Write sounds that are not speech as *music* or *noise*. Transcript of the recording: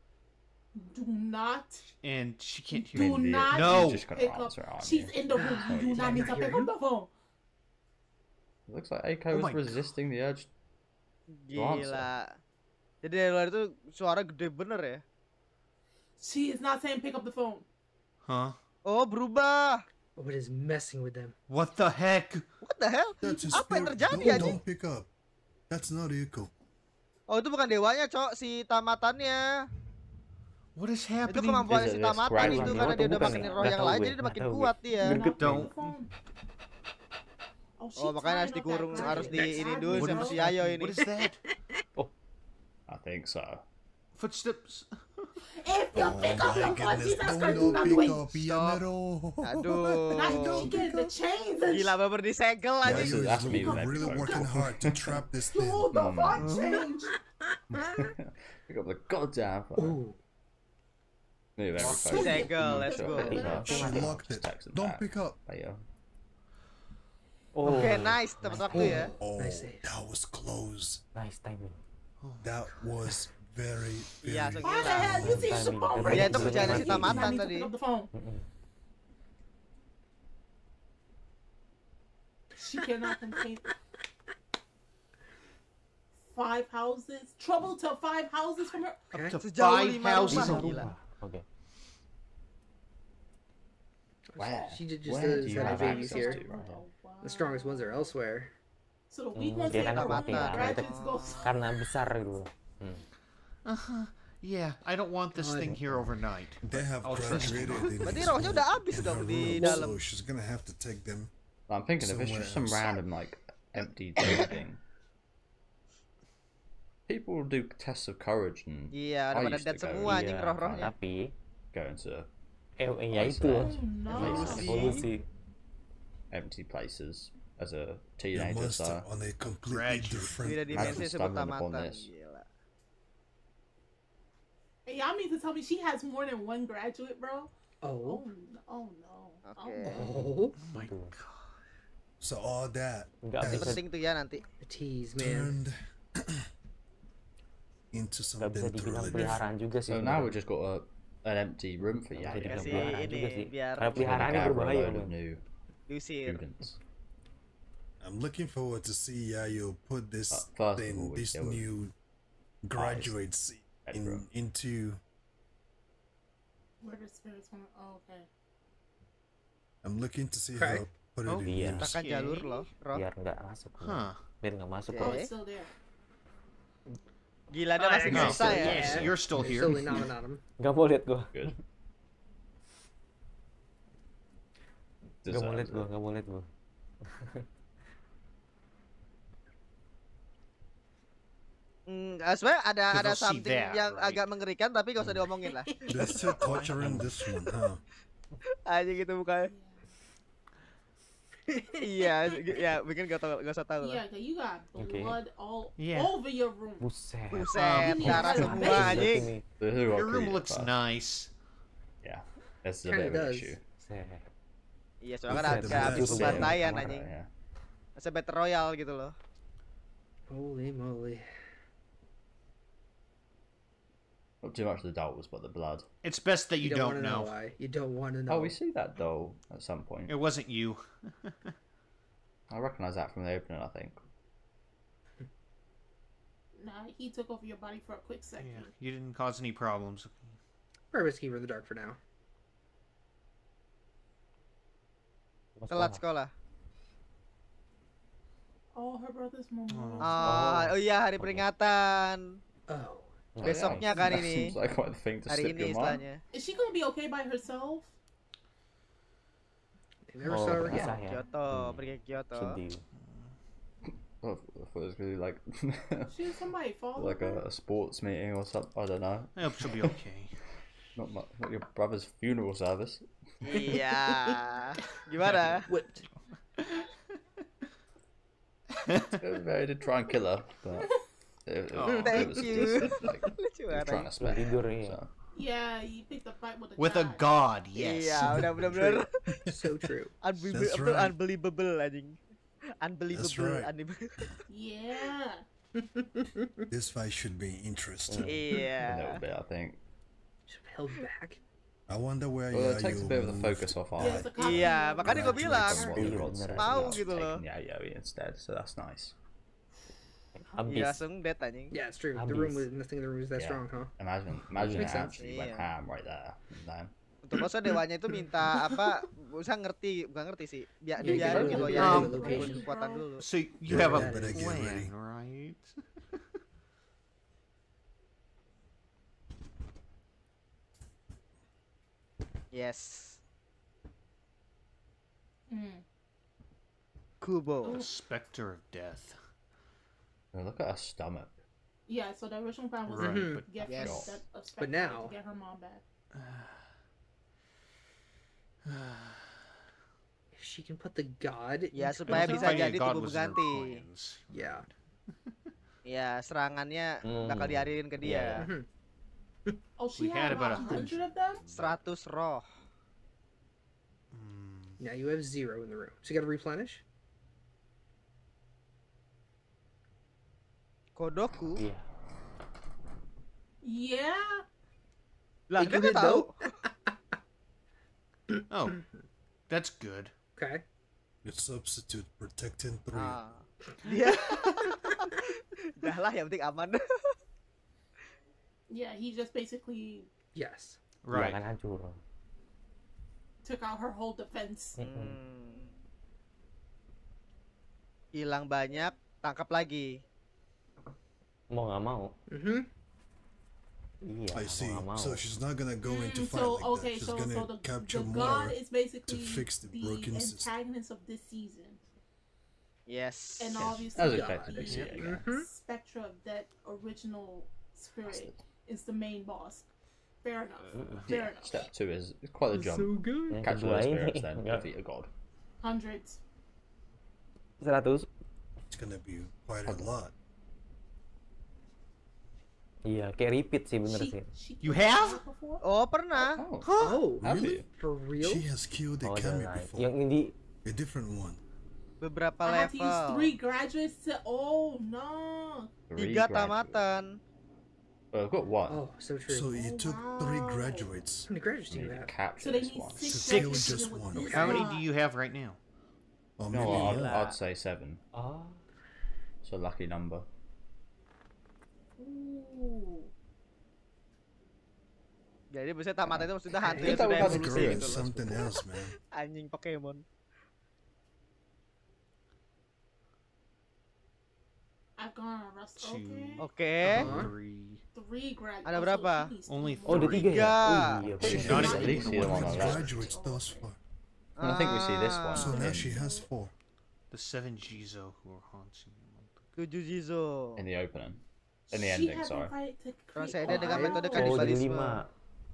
Do not. And she can't hear Do not No. Gonna pick up. She's in the room. You do not need to pick up the phone. It looks like Aiko Oh is my God. resisting the urge. Gila. Jadi dari luar itu suara gede bener ya. She is not saying pick up the phone. Huh? Oh berubah. What is messing with them? What the heck? What the hell? That's a Apa yang terjadi Don't, aja? don't pick up. That's not Echo. Oh itu bukan dewanya cok, si tamatannya. What is happening? Itu kemampuan si Tamatan itu karena dia udah ya? makin roh yang lain jadi dia makin kuat dia. Gedong. Oh, oh, makanya harus dikurung harus di ini dulu sama si Ayo ini. What is that? *laughs* Oh. I think so. Footsteps. If you pick up the watches, that's going to be way. Stop. Aduh. Gila, baper aja. Yeah, you're really working hard to trap this thing. Pull the hmm. change. *laughs* *laughs* Pick up the goddamn. Move every phone. segel, Mm, let's go. pick. She locked it. Don't pick up. There you go. Oh. Oke nice tepat waktu ya. Oh, Nice that was close. Nice timing. That was very, Iya, very. so Why the hell you see the phone ring? Ya, itu kerjaannya si You do not tamatan tadi. the phone. She cannot contain five houses. Trouble to five houses from her. Okay. To Sejauh five lima houses. Rumah. Bisa Gila. rumah. Oke. Where? She ju- just Where says do you that have the babies access here. to right now? Wow. The strongest ones are elsewhere. So the weak Hmm, ones dia get kan the mati lah. graduates go. Karena besar gitu. Hmm. Uh-huh. Yeah, I don't want this God. thing here overnight. They have I'll trust you. graduated *laughs* in Berarti this rohnya room, udah habis in dong her di room, dalam. So she's gonna have to take them. I'm thinking if it's just some Somewhere else. random like empty building. People do tests of courage and Iya, I udah pada used dead to go semua anjing Iya, roh-rohnya. tapi go into eh, eh, ya Place itu that. Oh. Evolusi. evolusi. empty places as a The teenager. monster So on a completely Graduate. different. Beda dimensi Imagine sebut stumbling upon tamatan. this. Gila. Hey, y'all mean to tell me she has more than one graduate, bro? Oh, Oh. no. oh no. Oke. Oh. Oh, My god. So all that Nggak Ini bisa, has penting tuh ya nanti. Tease, man. turned into bisa something dibilang totally different. peliharaan juga sih. so now we've just got a, an empty room for bisa dibilang Kasih peliharaan ini, juga sih. biar- Karena peliharaan ini berbahaya. Diusir. students. I'm looking forward to see Yayo put this Uh, thing, all, we this new graduates in, into. where the spirits want Oh, okay. I'm looking to see Okay. her put it Oh, in iya. Takkan Oke. jalur loh, roh. Biar nggak masuk. Huh. Biar nggak masuk. Oke. Oh, loh. it's still there. Gila dia masih No. bisa ya. Yes, you're still here. *laughs* Nggak mau lihat gua. Good. Nggak mau lihat gua. Nggak mau lihat gua. *laughs* Mm, sebenarnya ada ada something that, yang right? agak mengerikan tapi gak usah diomongin lah. They're still torturing this one, huh? *laughs* Aja gitu bukan. Iya, ya mungkin gak tau gak usah tau. Iya, yeah, you got blood okay. all yeah. over your room. Buset. Buset, darah semua anjing. Your room looks nice. Yeah, that's the big issue. Iya, soalnya kan habis pembantaian anjing. Sebet royal gitu loh. Holy moly. Not too much of the dolls, but the blood. It's best that you, don't, don't know. know. why. You don't want to know. Oh, we see that doll at some point. It wasn't you. *laughs* I recognise that from the opening. I think. Nah, he took over your body for a quick second. Yeah, you didn't cause any problems. Private keeper in the dark for now. Telat sekolah. Oh, her brother's mom. Oh. Ah, oh iya hari peringatan. Oh. Oh, Besoknya kan that ini. Seems like quite the thing to Hari slip ini your mind. istilahnya. Is she gonna be okay by herself? Never Oh, saw her bisa again. ya. Kyoto, Hmm. pergi ke Kyoto. Sedih. Oh, I thought it was gonna be like *laughs* Should somebody follow like a, a sports meeting or something. I don't know. I hope she'll be okay. *laughs* Not my, not your brother's funeral service. Iya. *laughs* Gimana? Whipped. they did try and kill her, but it, it, Oh. it Thank was you. like, Lucu they were trying to spare her, Tidur, iya. so. Yeah, you picked a fight with a With a god. god, yes. Iya, udah bener-bener So true. unbelievable, *laughs* That's apa, right. unbelievable anjing. Unbelievable, right. unbelievable. *laughs* Yeah. This fight should be interesting. A little bit, I think. Should have held back. I wonder where you're. Well, it takes a bit of the focus off our Yeah, it's a cop. Iya, makanya gue Graduates bilang. from what the god said. Mau Now gitu we've loh. taken Yaoi instead, so that's nice. Habis. Iya, langsung dead anjing. Yeah, it's true. The room was nothing in the room was that Yeah. strong, huh? Imagine, imagine sense. actually went Yeah. ham right there. Then Untuk masa dewanya itu minta apa? Usah ngerti, bukan ngerti sih. Biar Yeah, biarin yeah, gitu yeah, ya. yeah, kekuatan dulu. So you Yeah, have a yeah, plan, right? *laughs* Yes. Mm. Kubo. The specter of death. Oh, look at her stomach. Yeah, so the original plan was Right, to but get Yes. Spec- of But now- to get her mom back. *sighs* If she can put the god. Ya, into- supaya bisa a jadi tubuh in plans. Yeah. *laughs* Ya, serangannya Hmm. bakal diaririn ke dia. iya. Mhm. Oh, she We had, had about a hundred of them. 100 roh. Mm, Now you have zero in the room. So you gotta replenish? Kodoku. Iya. Yeah. Lah, kan nggak tahu. *laughs* Oh, that's good. Okay. Your substitute protecting three. Ah. Dia. *laughs* Udah lah, yang penting aman. Yeah, he just basically Yes. Iya Right. kan hancur. took out her whole defense. Hmm. Hilang banyak, tangkap lagi. Mau nggak mau. Mm-hmm. Iya. I see. nggak mau. So she's not gonna go into Mm, fight so like okay, that. She's so gonna so the, capture the more. god is basically fix the the broken system. of this season, Yes. and Yes. obviously As the expected, we mm-hmm. Spectra of that original spirit is the main boss. Fair enough. Fair Yeah, enough. step two is quite a jump. good. Yang Capture kedua those ini. spirits, then *laughs* nggak- defeat a god. Hundreds. 100. It's gonna be quite a lot. Iya, kayak repeat sih bener She, sih. she You have? Oh, pernah. Oh, Oh, have Really? for real? She has killed a Oh, Kami before. Yang ini A different one. Beberapa I had to use level. three graduates to. Oh no! Three Tiga graduates. tamatan. Well, I've got one. Oh, so true. So you Oh, took three wow. graduates. How many graduates do You you need to have? capture So they this need one. six. To just one. How many do you have right now? Or No, maybe I'd. I'd say seven. Oh, It's a lucky number. Jadi bisa tamat itu maksudnya hantu itu sudah evolusi gitu loh. *laughs* Anjing Pokemon. Oke. Uh-huh. Ada berapa? oh, ada tiga ya? Oh, iya. I think we see this one. So now she has four. The seven Jizo who are haunting Tujuh Jizo. In the opening. In the she ending, had sorry. the right to Kalau create saya dia dengan metode Oh, kanibalisme.